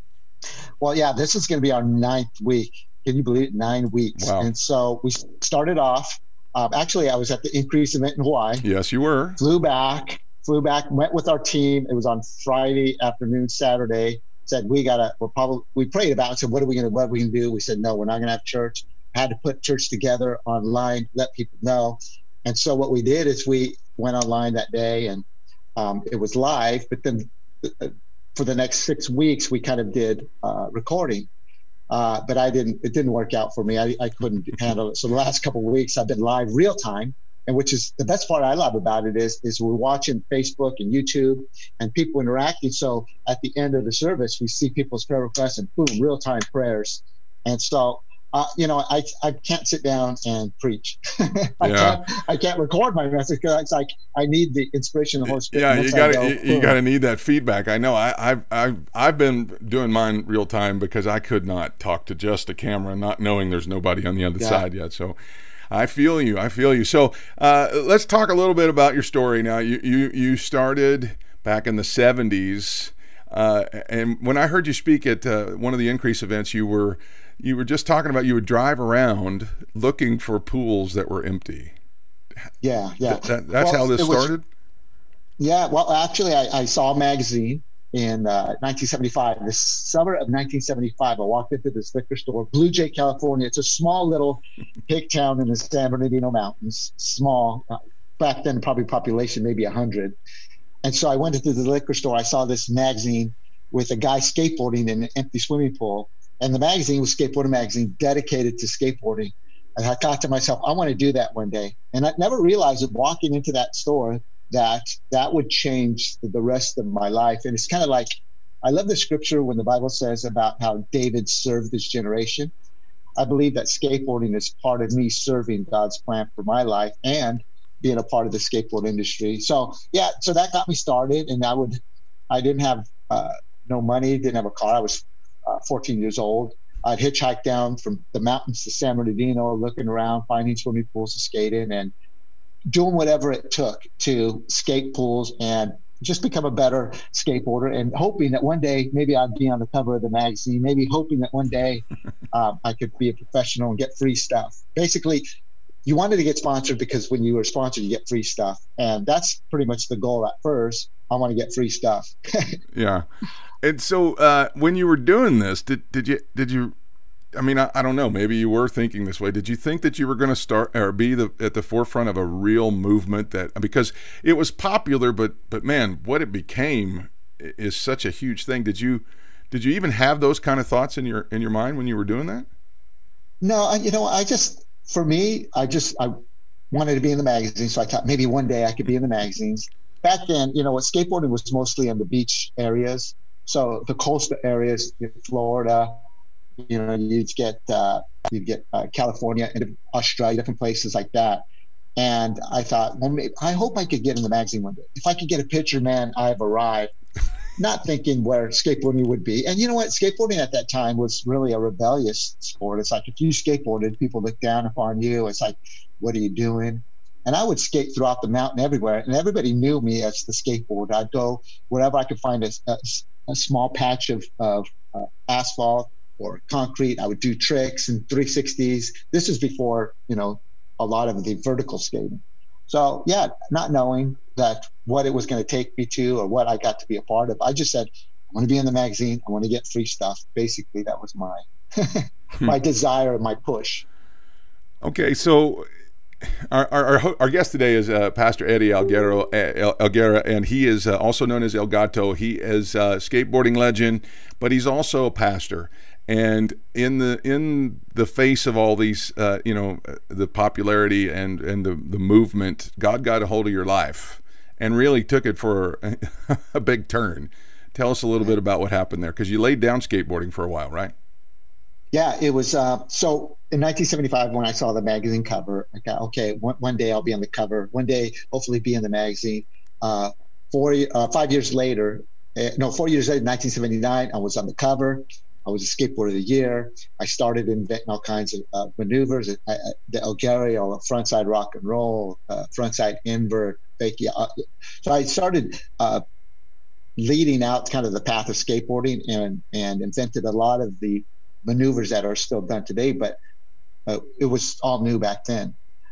Well, yeah, this is going to be our ninth week. Can you believe it? Nine weeks. Wow. And so we started off. Um, actually, I was at the Increase event in Hawaii. Yes, you were. Flew back, flew back, went with our team. It was on Friday afternoon, Saturday. Said we gotta. We're probably we prayed about. It, said what are we gonna what are we gonna do? We said no, we're not gonna have church. Had to put church together online, let people know. And so what we did is we went online that day, and um, it was live. But then uh, for the next six weeks, we kind of did uh, recording. Uh, but I didn't. It didn't work out for me. I, I couldn't handle it. So the last couple of weeks, I've been live real time and which is the best part I love about it is is we're watching Facebook and YouTube and people interacting. So at the end of the service, we see people's prayer requests and boom, real time prayers. And so uh, you know, I, I can't sit down and preach. I yeah. can't I can't record my message because it's like I need the inspiration of the Holy Spirit. Yeah, you got to you, you got to need that feedback. I know. I, I've I've I've been doing mine real time because I could not talk to just a camera, not knowing there's nobody on the other yeah. side yet. So I feel you. I feel you. So uh, let's talk a little bit about your story now. You you you started back in the '70s, uh, and when I heard you speak at uh, one of the increase events, you were you were just talking about you would drive around looking for pools that were empty. Yeah, yeah. That, that, that's well, how this started. Was, yeah, well, actually, I, I saw a magazine in uh, 1975. The summer of 1975, I walked into this liquor store, Blue Jay, California. It's a small little hick town in the San Bernardino Mountains, small. Uh, back then, probably population maybe 100. And so I went into the liquor store. I saw this magazine with a guy skateboarding in an empty swimming pool. And the magazine was Skateboarding Magazine, dedicated to skateboarding. And I thought to myself, I want to do that one day. And I never realized that walking into that store that that would change the rest of my life. And it's kind of like I love the scripture when the Bible says about how David served his generation. I believe that skateboarding is part of me serving God's plan for my life and being a part of the skateboard industry. So yeah, so that got me started, and I would, I didn't have uh, no money, didn't have a car. I was uh, 14 years old. I'd hitchhike down from the mountains to San Bernardino, looking around, finding swimming pools to skate in, and doing whatever it took to skate pools and just become a better skateboarder and hoping that one day maybe I'd be on the cover of the magazine, maybe hoping that one day um, I could be a professional and get free stuff. Basically, you wanted to get sponsored because when you were sponsored, you get free stuff. And that's pretty much the goal at first. I want to get free stuff. yeah. And so uh, when you were doing this, did did you did you I mean, I, I, don't know. Maybe you were thinking this way. Did you think that you were going to start or be the, at the forefront of a real movement that because it was popular, but but man, what it became is such a huge thing. Did you did you even have those kind of thoughts in your in your mind when you were doing that? No, you know, I just for me, I just I wanted to be in the magazine, so I thought maybe one day I could be in the magazines. Back then, you know, skateboarding was mostly in the beach areas, so the coastal areas, Florida, you know, you'd get uh, you'd get uh, California and Australia, different places like that. And I thought, well, maybe, I hope I could get in the magazine one day. If I could get a picture, man, I've arrived. Not thinking where skateboarding would be. And you know what? Skateboarding at that time was really a rebellious sport. It's like if you skateboarded, people looked down upon you. It's like, what are you doing? And I would skate throughout the mountain everywhere, and everybody knew me as the skateboarder. I'd go wherever I could find a, a, a small patch of, of uh, asphalt or concrete. I would do tricks and 360s. This is before, you know, a lot of the vertical skating. So yeah, not knowing that what it was going to take me to or what I got to be a part of, I just said, I want to be in the magazine. I want to get free stuff. Basically, that was my my desire, my push. Okay, so our, our, our, guest today is uh, Pastor Eddie Alguero, Elguera, and he is uh, also known as El Gato. He is a skateboarding legend, but he's also a pastor. And in the in the face of all these uh, you know the popularity and and the the movement god got a hold of your life and really took it for a big turn. Tell us a little bit about what happened there because you laid down skateboarding for a while right? Yeah it was uh, so in 1975 when i saw the magazine cover i got okay one, one day i'll be on the cover one day hopefully be in the magazine uh, four uh, five years later eh, no four years later 1979 i was on the cover I was a skateboarder of the year. I started inventing all kinds of uh, maneuvers, uh, uh the Elguerial, frontside rock and roll, uh, frontside invert, fake. Uh, so I started uh, leading out kind of the path of skateboarding and and invented a lot of the maneuvers that are still done today. But it was all new back then.